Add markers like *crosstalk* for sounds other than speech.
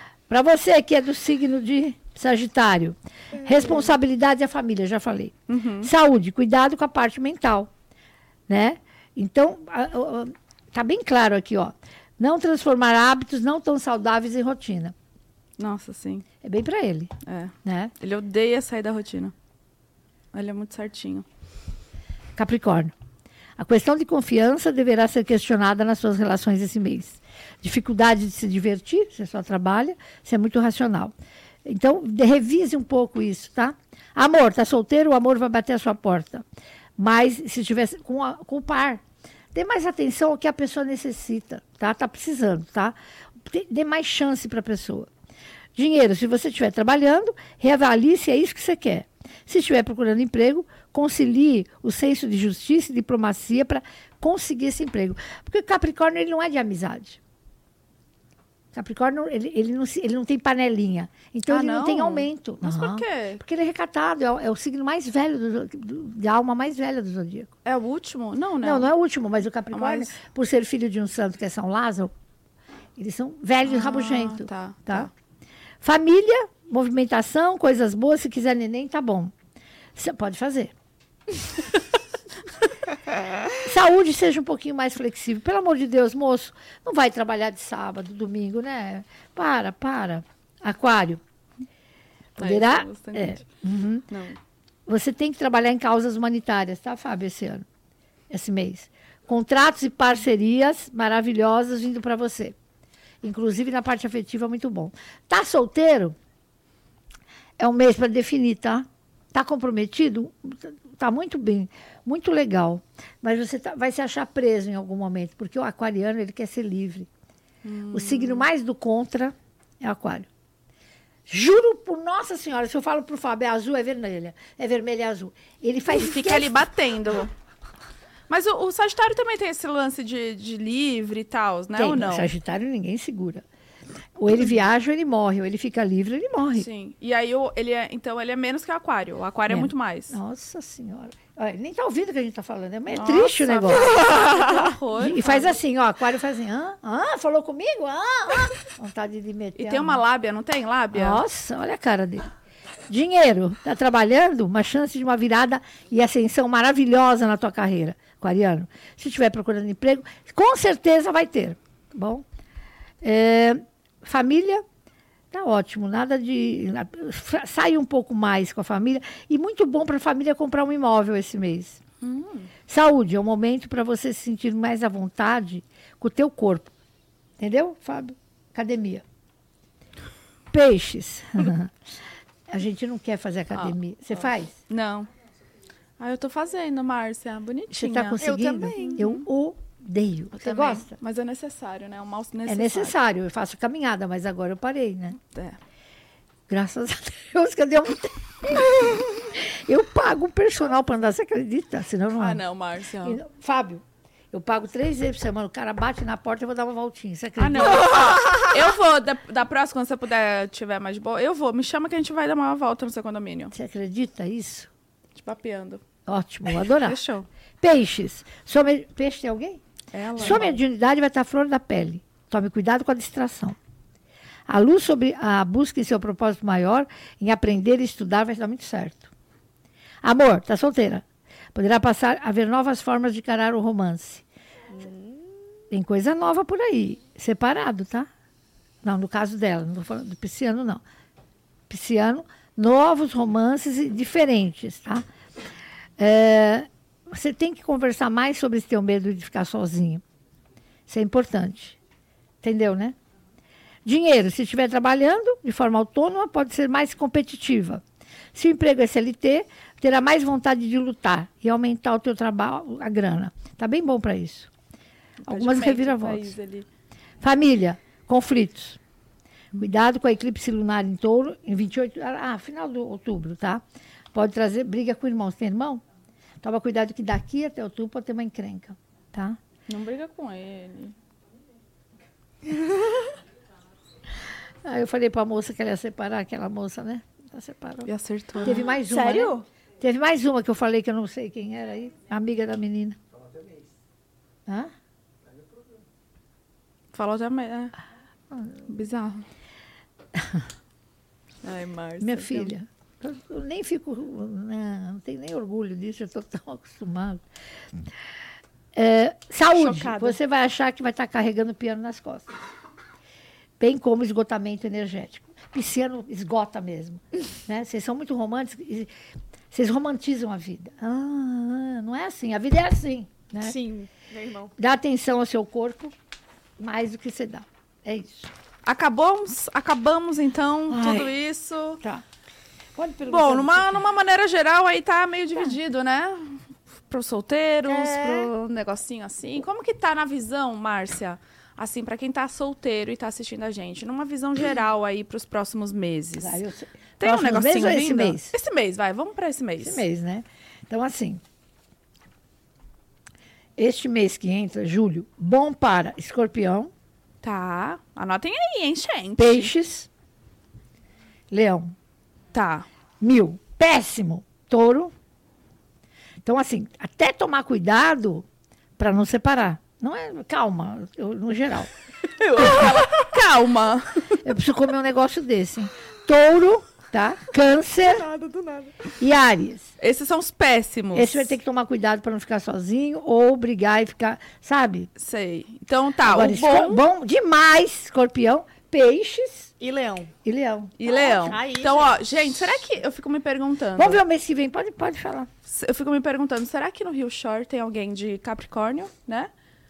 Para você que é do signo de Sagitário, responsabilidade da família, já falei. Saúde, cuidado com a parte mental, né? Então, a- a- a- tá bem claro aqui, ó. Não transformar hábitos não tão saudáveis em rotina. Nossa, sim. É bem para ele, É. né? Ele odeia sair da rotina. Ele é muito certinho. Capricórnio. A questão de confiança deverá ser questionada nas suas relações esse mês. Dificuldade de se divertir, você só trabalha, você é muito racional. Então, de- revise um pouco isso, tá? Amor, tá solteiro, o amor vai bater a sua porta. Mas se estiver com, a- com o par, Dê mais atenção ao que a pessoa necessita, tá? Tá precisando, tá? Dê- Dê mais chance para a pessoa. Dinheiro, se você estiver trabalhando, reavalie se é isso que você quer. Se estiver procurando emprego, concilie o senso de justiça e diplomacia para conseguir esse emprego. Porque Capricórnio ele não é de amizade. Capricórnio ele, ele, não, se- ele não tem panelinha. Então Ah, ele não? tem não? aumento. Mas Aham. por quê? Porque ele é recatado, é o, é o signo mais velho, do, zo- do- da alma mais velha do zodíaco. É o último? Não, né? Não, não é o último, mas o Capricórnio, Mas- por ser filho de um santo que é São Lázaro, eles são velhos e rabugentos. tá, tá? Família, movimentação, coisas boas, se quiser neném, tá bom. Você pode fazer. Saúde, seja um pouquinho mais flexível. Pelo amor de Deus, moço, não vai trabalhar de sábado, domingo, né? Para, para. Aquário. Poderá. isso é é, bastante. Não. você tem que trabalhar em causas humanitárias, tá, Fábio, esse ano, esse mês. Contratos e parcerias maravilhosas vindo para você. Inclusive na parte afetiva, muito bom. Tá solteiro? É um mês para definir, tá? Tá comprometido? Tá muito bem, muito legal. Mas você tá- vai se achar preso em algum momento, porque o aquariano ele quer ser livre. Hum. O signo mais do contra é o aquário. Juro por Nossa Senhora, se eu falo pro Fábio, é azul, é vermelha. É vermelha, é azul. Ele faz Ele fica questão- ali batendo. Mas o, o Sagitário também tem esse lance de, de livre e tal, né? Tem, Ou não? Sagitário ninguém segura. Ou ele viaja ou ele morre. Ou ele fica livre ou ele morre. Sim. E aí, o- ele é, então, ele é menos que o Aquário. O Aquário é, É. muito mais. Nossa Senhora. Olha, ele nem tá ouvindo o que a gente tá falando. É meio Nossa, triste o negócio. é Que horror. E faz assim, ó. Aquário faz assim, hã? Hã? Falou comigo? Hã? Hã? Vontade de meter. E a tem uma mão. lábia, não tem lábia? Nossa, olha a cara dele. Dinheiro, tá trabalhando? Uma chance de uma virada e ascensão maravilhosa na tua carreira, Aquariano. Se estiver procurando emprego, com certeza vai ter, tá bom? É, família, tá ótimo, nada de. na- fa- Sai um pouco mais com a família e muito bom para a família comprar um imóvel esse mês. Saúde, é o momento para você se sentir mais à vontade com o teu corpo. Entendeu, Fábio? Academia. Peixes. *laughs* a gente não quer fazer academia. Ah, Você faz? Não. Ah, eu tô fazendo, Márcia. Você Bonitinha. está conseguindo? também. Eu odeio. Eu Você também. gosta? Mas é necessário, né? É um mal necessário. É necessário. Eu faço caminhada, mas agora eu parei, né? É. Graças a Deus que eu dei *laughs* um tempo. Eu pago um personal para andar, você acredita? Senão eu não Ah, ando. não, Márcia. E não- Fábio, eu pago três vezes por semana. O cara bate na porta, eu vou dar uma voltinha. Você Ah, *laughs* acredita? não. Ó, eu vou, da, da próxima, quando você puder, tiver mais de boa, eu vou. Me chama que a gente vai dar uma volta no seu condomínio. Você acredita isso? Te papeando. Ótimo, *laughs* vou adorar. Fechou. Peixes. Sua me- Peixe tem alguém? Ela. tá Sua mediunidade vai estar à flor da pele. Tome cuidado com a distração. A luz sobre a busca em seu propósito maior, em aprender e estudar, vai dar muito certo. Amor, tá solteira. Poderá passar a ver novas formas de encarar o romance. Tem coisa nova por aí. Separado, tá? Não, no caso dela, não tô falando do pisciano, não. Pisciano, novos romances e diferentes, tá? É, você tem que conversar mais sobre esse teu medo de ficar sozinho. Isso é importante. Entendeu, né? Dinheiro, se estiver trabalhando de forma autônoma, pode ser mais competitiva. Se o emprego é CLT, terá mais vontade de lutar e aumentar o teu trabalho, a grana. Tá bem bom para isso. Algumas Impedimento, reviravoltas. país ali. Família, conflitos. Cuidado com a eclipse lunar em touro, em 28, ah, final de outubro, tá? Pode trazer briga com irmãos. Tem irmão? Toma cuidado que daqui até outubro pode ter uma encrenca, tá? Não briga com ele. Aí eu falei pra moça que ela ia separar aquela moça, né? Ela separou. E acertou. Teve mais uma. Sério? né? Teve mais uma que eu falei que eu não sei quem era aí, amiga da menina. Hã? Falou também, né? *laughs* Bizarro. Ai, Márcia. Minha eu- filha, eu, eu nem fico. né, Não, não tenho nem orgulho disso, eu estou tão *laughs* acostumada. É, saúde. Chocada. Você vai achar que vai estar carregando o piano nas costas. Bem como esgotamento energético. Pisciano esgota mesmo. né? Vocês são muito românticos. e Vocês romantizam a vida. Ah, ah, não é assim. A vida é assim. Né? Sim, meu irmão. Dá atenção ao seu corpo mais do que você dá. É isso. Acabamos, acabamos então Ai. tudo isso. Tá. Pode perguntar. Bom, numa, numa maneira geral aí tá meio dividido, né? pros solteiros, É. pro negocinho assim. Como que tá na visão, Márcia? Assim, pra quem tá solteiro e tá assistindo a gente, numa visão geral aí pros próximos meses. Ah, eu sei. Tem um Próximo mês negocinho ou esse vindo? mês? Esse mês, vai, vamos pra esse mês. Esse mês, né? Então, assim. Este mês que entra, julho, bom para escorpião, Tá. Anotem aí, hein, gente? peixes, leão, Tá. mil, péssimo, touro. Então, assim, até tomar cuidado para não separar. Não é. Calma, eu- no geral. Calma. Eu preciso comer um negócio desse. hein? Touro, tá? Câncer Nada, do nada. e Áries. Esses são os péssimos. Esse vai ter que tomar cuidado para não ficar sozinho ou brigar e ficar, sabe? Sei. Então tá, Agora, o esco- bom bom demais, escorpião, peixes E leão. e leão. e leão. Aí, então, ó, gente, será que... Eu fico me perguntando. Vamos ver o mês que vem, pode, pode falar. Eu fico me perguntando, será que no Rio Shore tem alguém de Capricórnio, né?